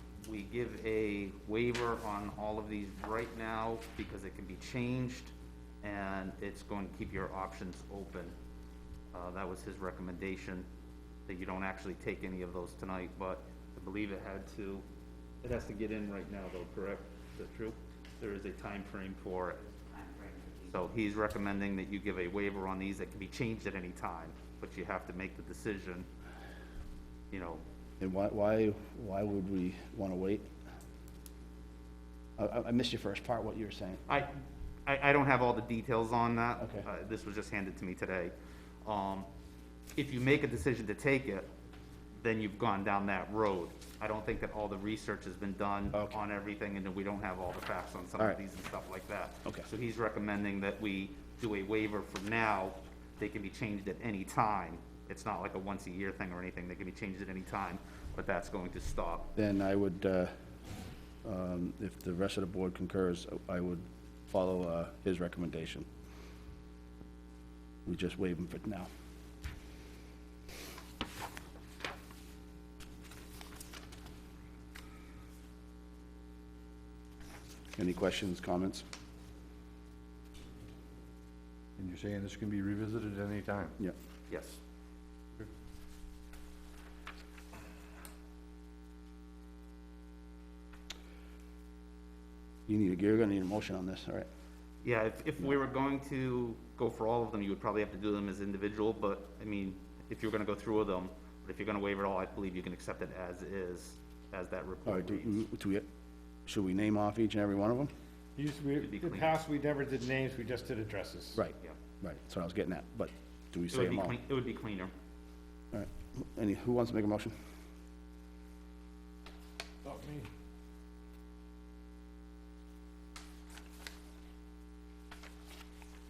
we give a waiver on all of these right now because it can be changed and it's going to keep your options open. Uh, that was his recommendation, that you don't actually take any of those tonight, but I believe it had to, it has to get in right now though, correct? Is that true? There is a time frame for it. So he's recommending that you give a waiver on these that can be changed at any time, but you have to make the decision, you know, and why, why, why would we want to wait? I- I, I missed your first part, what you were saying. I, I, I don't have all the details on that. Okay. Uh, This was just handed to me today. Um, if you make a decision to take it, then you've gone down that road. I don't think that all the research has been done Okay. on everything, and that we don't have all the facts on some All of right. these and stuff like that. Okay. So he's recommending that we do a waiver for now. They can be changed at any time. It's not like a once-a-year thing or anything. They can be changed at any time, but that's going to stop Then I would, uh, um, if the rest of the board concurs, I would follow uh, his recommendation. We just waive him for now. Any questions, comments? And you're saying this can be revisited at any time? Yeah. Yes. You need, a- you're gonna need a motion on this, all right? Yeah, if, if we were going to go for all of them, you would probably have to do them as individual, but, I mean, if you're gonna go through with them, but if you're gonna waive it all, I believe you can accept it as is, as that All right, report reads. Oh, do, do we, should we name off each and every one of them? Used to be, be in the clean. past, we never did names, we just did addresses. Right, Yeah. right, that's what I was getting at, but do we It say would them be all? clean, it would be cleaner. All right, any, who wants to make a motion? Not me.